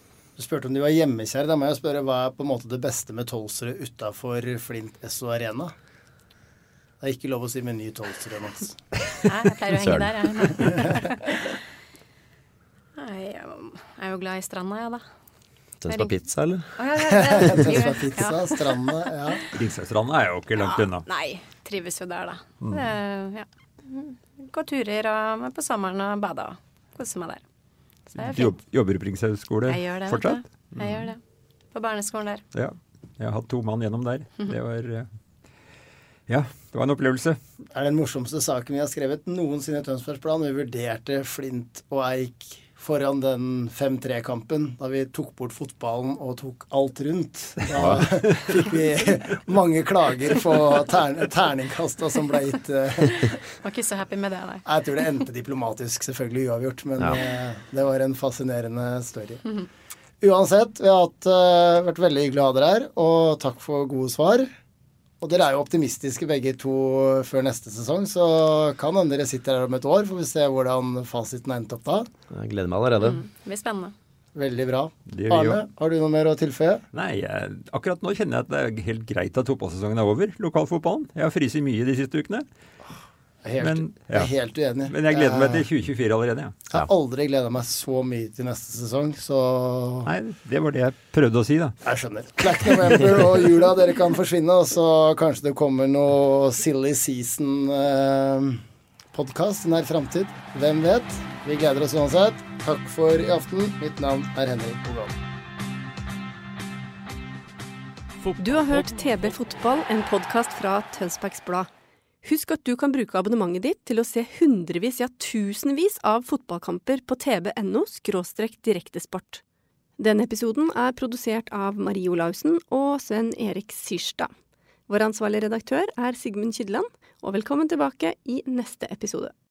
Du spurte om de var hjemmekjære. Da må jeg spørre hva er på en måte det beste med Tolsrud utafor Flint SO Arena? Det er ikke lov å si meny Tolsrud, Mats. Nei, jeg pleier å henge Søren. der, jeg. Nei, jeg er jo glad i stranda, jeg, da. Tønsberg Pizza, eller? Å, ja, ja, ja. Tønsberg Pizza, Strandene, ja. Ringsaksstranda er jo ikke langt unna. Ah, Nei, trives jo der, da. Det, ja. Mm, Gå turer og på sommeren og bade og kose meg der. Så det er Du jo fint. jobb, jobber i Pringshaug skole Jeg gjør det. vet fortsatt? du. Jeg gjør det. På barneskolen der. Ja. Jeg har hatt to mann gjennom der. Mhm. Det var eh, Ja, det var en opplevelse. er den morsomste saken vi har skrevet noensinne i Tønsbergsplan. Vi vurderte Flint og Eik foran den 5-3-kampen da vi tok bort fotballen og tok alt rundt. Da fikk vi mange klager på tern terningkasta som ble gitt. eh. Var ikke så happy med det, nei. Jeg tror det endte diplomatisk, selvfølgelig uavgjort, men eh, det var en fascinerende story. Uansett, vi har hatt, eh, vært veldig hyggelig å ha dere her, og takk for gode svar. Og dere er jo optimistiske begge to før neste sesong, så kan hende dere sitter her om et år, får vi se hvordan fasiten har endt opp da. Jeg gleder meg allerede. Det blir spennende. Veldig bra. Det gjør vi Arne, har du noe mer å tilføye? Nei, jeg, akkurat nå kjenner jeg at det er helt greit at fotballsesongen er over, lokalfotballen. Jeg har fryst mye de siste ukene, Jeg er helt, Men- jeg er helt uenig. men jeg gleder meg Jeg- til 2024 allerede. Ja. Jeg har aldri gleda meg så mye til neste sesong, så Nei, det var det jeg prøvde å si, da. Jeg skjønner. Black November og jula, dere kan forsvinne, og så kanskje det kommer noe Silly Season-podkast i nær framtid. Hvem vet? Vi gleder oss uansett. Takk for i aften. Mitt navn er Henrik Bogan. Du har hørt TB Fotball, en podkast fra Tønsbergs Blad. Husk at du kan bruke abonnementet ditt til å se hundrevis, ja tusenvis av fotballkamper på tb.no skråstrek direktesport. Denne episoden er produsert av Marie Olaussen og Sven Erik Syrstad. Vår ansvarlige redaktør er Sigmund Kydland, og velkommen tilbake i neste episode.